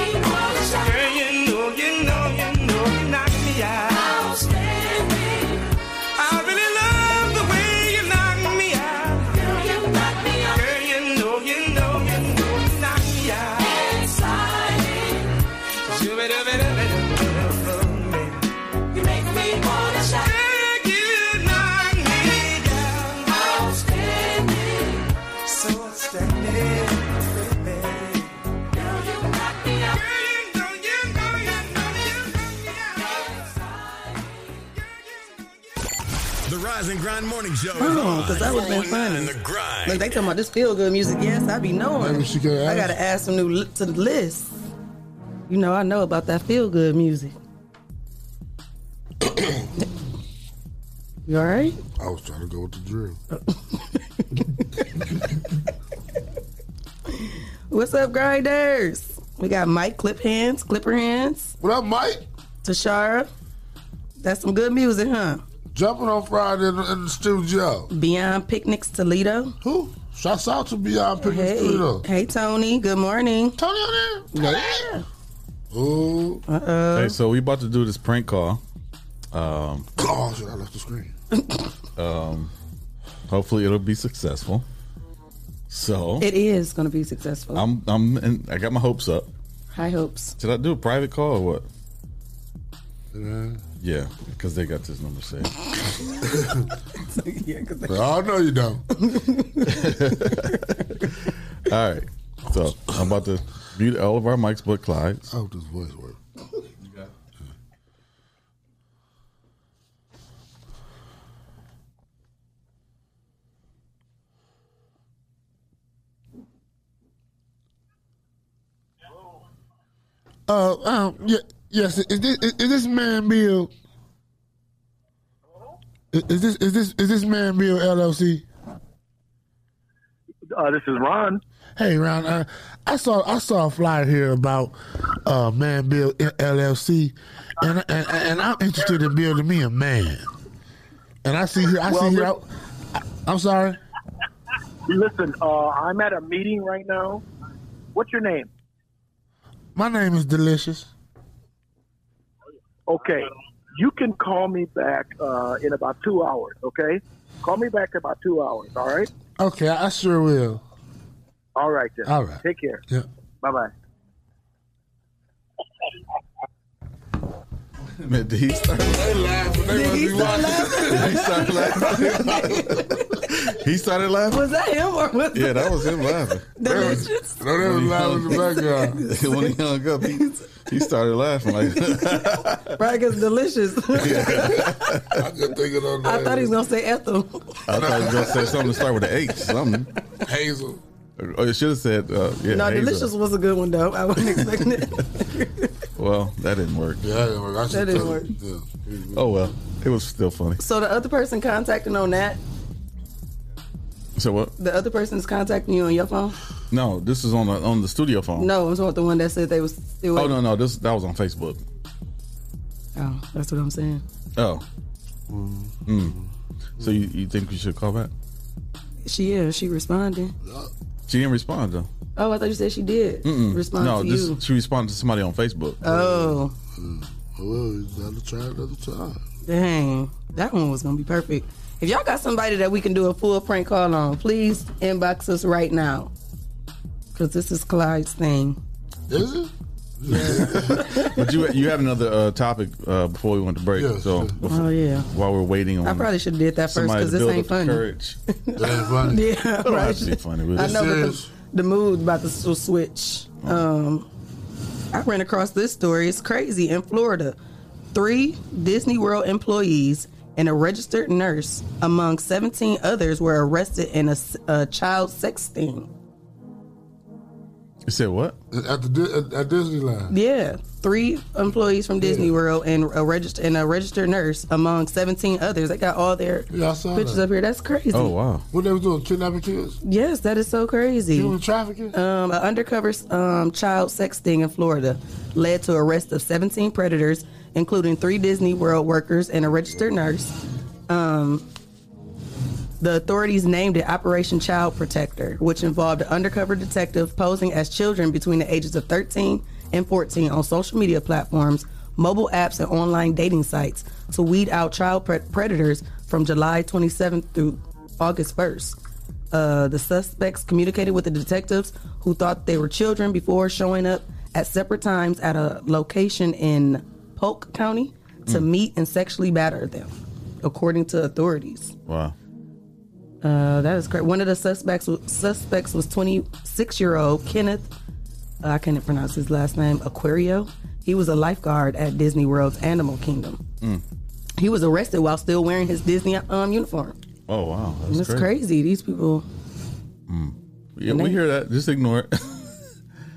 You make me wanna shout. Outstanding. Girl, you got me up. The Rise and Grind Morning Show. is Oh, on. because that would have been 419 fun. The grind. Look, they talking about this feel good music. Yes, I be knowing. Maybe she could I ask. gotta add some new li- to the list. You know, I know about that feel good music. you all right? I was trying to go with the drill. What's up, grinders? We got Mike Clip Hands, Clipper Hands. What up, Mike? Tashara. That's some good music, huh? Jumping on Friday in the, in the studio. Beyond Picnics Toledo. Who? Shouts out to Beyond Picnics hey. Toledo. Hey, Tony. Good morning. Tony on there? Yeah. Ooh. Uh-oh. Hey, so we about to do this prank call. Um, Oh, shit, I left the screen. um, hopefully it'll be successful. So It is going to be successful. I'm I'm in, I got my hopes up. High hopes. Should I do a private call or what? Yeah, because they got this number saved. yeah, because I know you don't. All right, so I'm about to mute all of our mics but Clyde's. I hope Oh, this voice works. Uh, um, yeah, yes. Is this is, is this man Bill? Is is this is this is this man Bill LLC? Ah, Uh, this is Ron. Hey, Ron. Uh, I saw I saw a flyer here about uh, man Bill LLC, and and, and I'm interested in building me a man. And I see here. I Well, see here. I, I, I'm sorry. Listen, uh, I'm at a meeting right now. What's your name? My name is Delicious. Okay, you can call me back uh, in about two hours. Okay, call me back in about two hours. All right. Okay, I, I sure will. All right then. All right. Take care. Yeah. Bye bye. Man, did he start? They laughing. They must be he started laughing. he started laughing. Was that him or was Yeah, that was him laughing. Delicious. No, they was laughing in the background. when he hung up, he, he started laughing. Like, Right, because delicious. I just thinking on I thought he was gonna say Ethel. I thought he was going to say something to start with an H, something. Hazel. Or it should have said, uh, yeah, no, Hazel. delicious was a good one though. I wasn't expecting it. Well, that didn't work. Yeah, that didn't work. I That didn't work. Oh, well. It was still funny. So the other person contacting on that, So what? the other person's contacting you on your phone. No, this is on the, on the studio phone. No, I'm talking about the one that said they was still. Oh, no, no. This That was on Facebook. Oh, that's what I'm saying. Oh. Mm. So you, you think we should call back? She yeah, she responded. She didn't respond, though. Oh, I thought you said she did Mm-mm. respond no, to this, you. she responded to somebody on Facebook. Oh, Well, he's got to try another time. dang, that one was gonna be perfect. If y'all got somebody that we can do a full prank call on, please inbox us right now, because this is Clyde's thing. Is it? but you you had another uh, topic uh, before we went to break. Yeah, so sure. before- Oh, yeah. while we're waiting on, I probably should have did that first somebody because to this build ain't up the funny. Courage. Yeah, It don't right. have to be funny, but I it's know, but the, serious. the mood about to s- switch. Um, I ran across this story. It's crazy. In Florida, three Disney World employees and a registered nurse, among 17 others, were arrested in a, s- a child sex thing. You said what? At the Di- at, at Disneyland. Yeah, three employees from Disney World and a registered and a registered nurse, among 17 others. They got all their Yeah, I saw pictures that. up here. That's crazy. Oh wow! What they was doing? Kidnapping kids? Yes, that is so crazy. Human trafficking. Um, an undercover um, child sex sting in Florida led to arrest of 17 predators, including three Disney World workers and a registered nurse. Um, the authorities named it Operation Child Protector, which involved an undercover detective posing as children between the ages of 13 and 14 on social media platforms, mobile apps, and online dating sites to weed out child pre- predators from July 27th through August 1st. Uh, the suspects communicated with the detectives who thought they were children before showing up at separate times at a location in Polk County to meet and sexually batter them, according to authorities. Wow. Uh, that is correct. One of the suspects suspects was 26 year old Kenneth. uh, I can't pronounce his last name. Aquario. He was a lifeguard at Disney World's Animal Kingdom. Mm. He was arrested while still wearing his Disney um, uniform. Oh wow! And That's It's crazy. Mm. crazy. These people. Yeah, we hear that. Just ignore it.